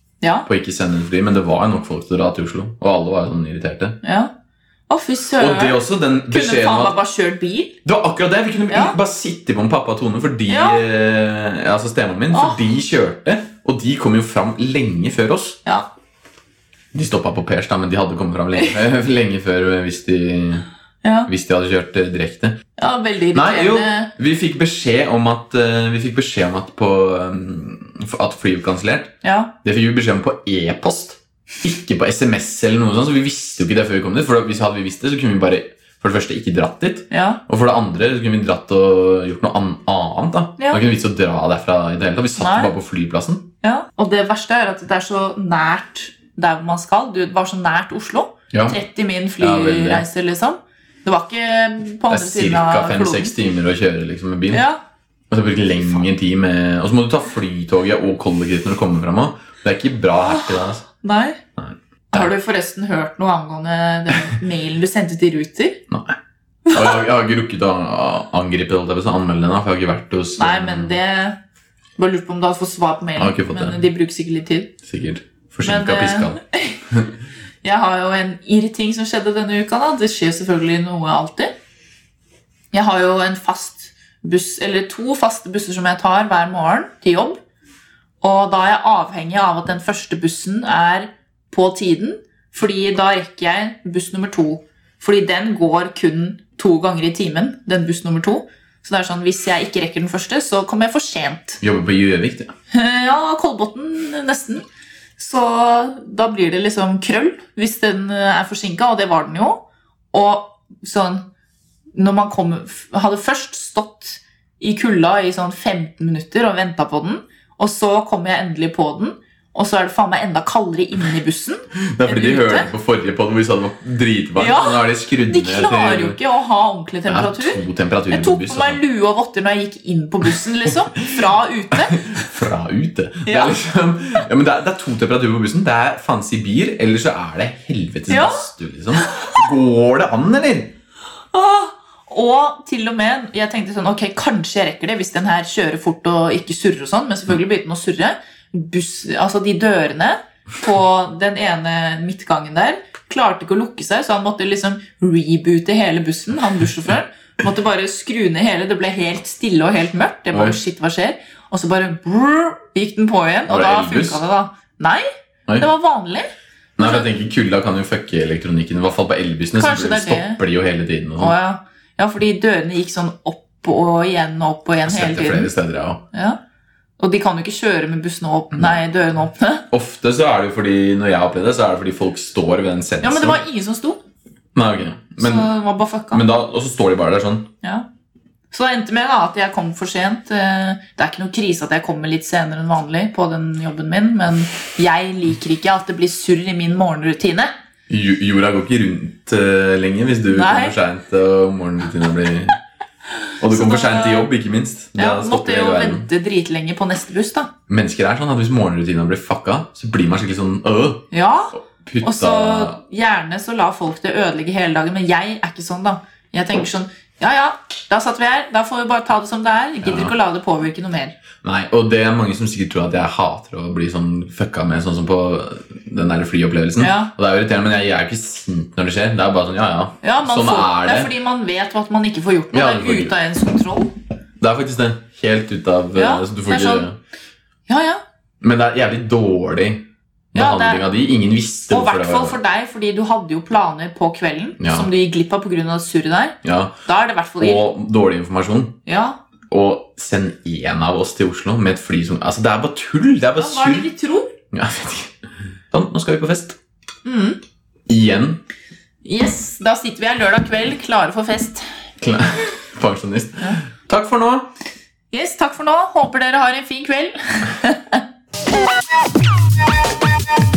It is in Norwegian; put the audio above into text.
Ja, på å ikke sende ut fly. Men det var jo nok folk til å dra til Oslo. Og alle var jo sånn irriterte. ja. Å, fy Og det er søren. også den Kunne beskjeden faen om meg at bare kjørt bil. Det var akkurat det! Vi kunne Ja. bare sitte på med pappa og Tone fordi Ja. eh, Altså stemoren min. For Åh. de kjørte, og de kom jo fram lenge før oss. Ja. De stoppa på Pers, da, men de hadde kommet fram lenge, før- lenge før eh, hvis de, Ja. hvis de hadde kjørt eh, direkte. ja, veldig Nei, jo. irriterende. Vi fikk beskjed om at eh, Vi fikk beskjed om at på eh, At flyet ble kansellert. Ja. Det fikk vi beskjed om på e-post, ikke på SMS eller noe sånt. Så vi visste jo ikke det før vi kom dit. For da- hvis hadde vi visst det, så kunne vi bare for det første ikke dratt dit. Ja. Og for det andre så kunne vi dratt og gjort noe an annet. Da Ja. Da kunne vi ikke dra derfra i det hele tatt. Vi satt Nei. bare på flyplassen. ja. Og det verste er at det er så nært der hvor man skal. Du det var så nært Oslo. Ja. 30 Ja, min veldig. flyreise, liksom. Det var ikke på Det andre er siden ca. av kloden. 5-6 timer å kjøre liksom, med bil. Ja, Og så bruke lengre tid med Og så må du ta flytoget og kollektivt når du kommer fram. også. Det er ikke bra her til deg. Altså. nei. Nei. Har du forresten hørt noe angående den mailen du sendte til Ruter? Nei. Og jeg, har- jeg har ikke rukket å angripe holdt jeg på å si, anmelde henne, for jeg har ikke vært hos Nei, eh, men det Bare lurt på om du hadde fått svar på mailen. Jeg har ikke fått men det. de bruker sikkert litt tid. Sikkert forsinka Men, eh, piska. Jeg har jo en irrting som skjedde denne uka. da. Det skjer jo selvfølgelig noe alltid. Jeg har jo en fast buss, eller to faste busser som jeg tar hver morgen til jobb. Og da er jeg avhengig av at den første bussen er på tiden, fordi da rekker jeg buss nummer to. Fordi den går kun to ganger i timen, den buss nummer to. Så det er sånn, hvis jeg ikke rekker den første, så kommer jeg for sent. Jobber på Gjøvik, det. Eh, Ja, Kolbotn nesten. Så da blir det liksom krøll hvis den eh, er forsinka, og det var den jo. Og sånn Når man kom, f- hadde først stått i kulda i sånn 15 minutter og venta på den, og så kom jeg endelig på den, og så er det faen meg enda kaldere inne i bussen. Det er fordi de Ute? hørte på forrige podd hvor vi sa det var dritvarmt. Ja, og nå har de skrudd De ned klarer jo ikke å ha ordentlig Ja, temperatur. to temperaturer Jeg på tok buss, på meg altså. lue og votter når jeg gikk inn på bussen, liksom. Fra ute. Fra ute. Det Ja. er liksom Ja, men det er, det er to temperaturer på bussen. Det er faen Sibir, eller så er det helvetes Ja. badstue, liksom. Går det an, eller? Åh! Og til og med, jeg tenkte sånn, ok, kanskje jeg rekker det hvis den her kjører fort og ikke surrer og sånn, men selvfølgelig begynte den å surre. Buss, altså de dørene på den ene midtgangen der klarte ikke å lukke seg, så han måtte liksom reboote hele bussen, han bussjåføren. Måtte bare skru ned hele, det ble helt stille og helt mørkt. Jeg Oi. bare, shit, hva skjer? Og så bare brrr, gikk den på igjen, Var og det da elbuss? funket det da. Nei, Oi. det var vanlig. Nei, for jeg tenker Kulda kan jo fucke elektronikken. I hvert fall på elbussene. Så Kanskje det er det. stopper de jo hele tiden. Og Å, sånn. ja. ja, fordi dørene gikk sånn opp og igjen og opp og igjen hele Sett det tiden. flere steder, jeg også. Ja. Og de kan jo ikke kjøre med bussene åpne, nei, dørene åpne. Ofte så er det jo fordi Når jeg har opplevd det, så er det fordi folk står ved den sensen. Ja, Men det var ingen som sto, Nei, ok. så men, det var bare fucka. men da, Og så står de bare der sånn. ja. Så det endte med da, at jeg kom for sent. Eh, Det er ikke noe krise at jeg kommer litt senere enn vanlig, på den jobben min, men jeg liker ikke at det blir surr i min morgenrutine. Jo- Jorda går ikke rundt eh, lenger hvis du kommer Nei. for seint og morgenrutinene blir Og du Så kommer for da- seint til jobb, ikke minst. Da Ja, måtte stopper jo hele verden. vente dritlenge på neste buss, da. Mennesker er sånn at hvis morgenrutinene blir fucka, så blir man skikkelig sånn øh, Ja, putta Og så gjerne så lar folk det ødelegge hele dagen, men jeg er ikke sånn, da. Jeg tenker sånn Ja, ja, da satt vi her. Da får vi bare ta det som det er. Jeg gidder Ja. ikke å la det påvirke noe mer. Nei, og det er mange som sikkert tror at jeg hater å bli sånn fucka med, sånn som på den der flyopplevelsen. Ja. Og det er jo irriterende, men jeg, jeg er jo ikke sint når det skjer. Det er bare sånn, ja, ja. Ja, man sånn får, er det det. er fordi man vet at man ikke får gjort noe. Ja, du det får er ikke- ute av ens kontroll. Det er faktisk det. Helt ut av Ja, eh, så du det får er ikke... sånn- Ja, ja. Men det er jævlig dårlig Ja, det er- behandling av de. Ingen visste Og i hvert det sånn. fall for deg, fordi du hadde jo planer på kvelden Ja. som du gikk glipp av pga. surret der. Ja, Da er det i hvert fall ill. og dårlig informasjon. Ja. Og send én av oss til Oslo med et fly som Altså, det er bare tull! Det er ja, bare hva er surr. det de tror? Ja, jeg vet ikke. Sånn, nå skal vi på fest. Mm. Igjen. Yes, da sitter vi her lørdag kveld klare for fest. Kla- Pensjonist. Takk for nå. Yes, takk for nå. Håper dere har en fin kveld.